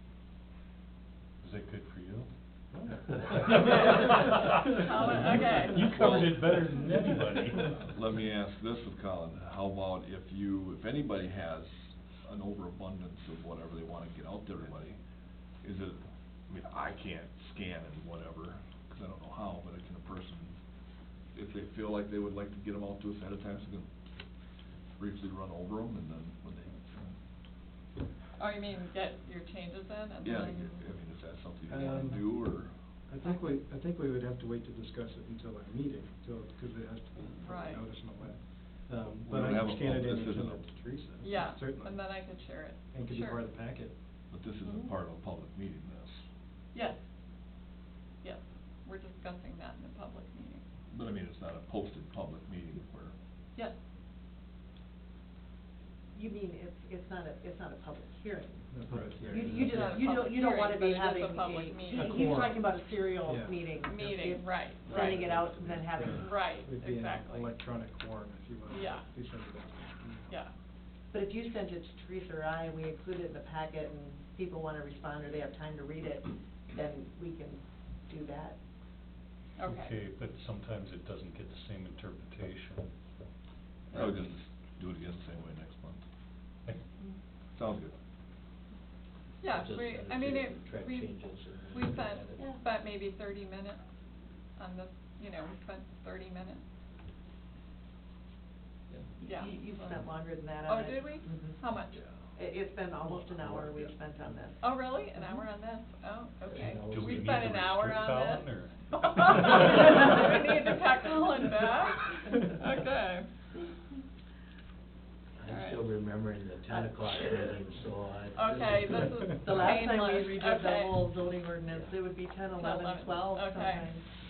Is that good for you? okay. You covered it better than anybody. Let me ask this of Colin, how about if you, if anybody has an overabundance of whatever they wanna get out to everybody, is it, I mean, I can't scan and whatever, 'cause I don't know how, but can a person, if they feel like they would like to get them out to us ahead of time, so they can briefly run over them and then when they, oh, you mean get your changes in and yeah, I then? mean, is that something you wanna Um, do or? I think we, I think we would have to wait to discuss it until our meeting, till, because it has to be Right. public notice and all that. Um, We but I don't have can a scan it public- in this and send isn't it a- to Teresa, Yeah, certainly. and then I could share it. And could be Sure. part of the packet. But this isn't Mhm. part of a public meeting, this, Yes, yes, we're discussing that in the public meeting. but I mean, it's not a posted public meeting where Yes, You mean, it's, it's not a, it's not a public hearing? Not part of the You, hearing, you yeah. not don't, a you public don't, you don't wanna hearing, but be it having is a a, public he- meeting. A he's quorum. talking about a serial Yeah. meeting. meeting, If right, right. Sending it out and then having. Right, Would be an exactly. electronic form, if you will. Yeah. If you send it out. Yeah, But if you sent it to Teresa or I, and we include it in the packet, and people wanna respond, or they have time to read it, then we can do that. okay. but sometimes it doesn't get the same interpretation. I would just do it again the same way next month. Mm-hmm. Sounds good. Yeah, Just we, send I it mean, to it, track we, changes and we then spent, edit. Yeah. spent maybe thirty minutes on this, you know, we spent thirty minutes. Yeah. Yeah. You, you've spent longer than that Oh, on it. did we? Mhm. How much? It, it's been almost an hour we've Yeah. spent on this. Oh, really? An Mhm. hour on this? Oh, okay. Do we We need spent to an hour restrict on that this? one, We need to pack Colin back? Okay. I'm still remembering the ten o'clock meeting, so I. Uh, Okay, this is The last painless, time okay. we redid the whole zoning ordinance, it would be ten, eleven, 11, twelve okay. sometimes.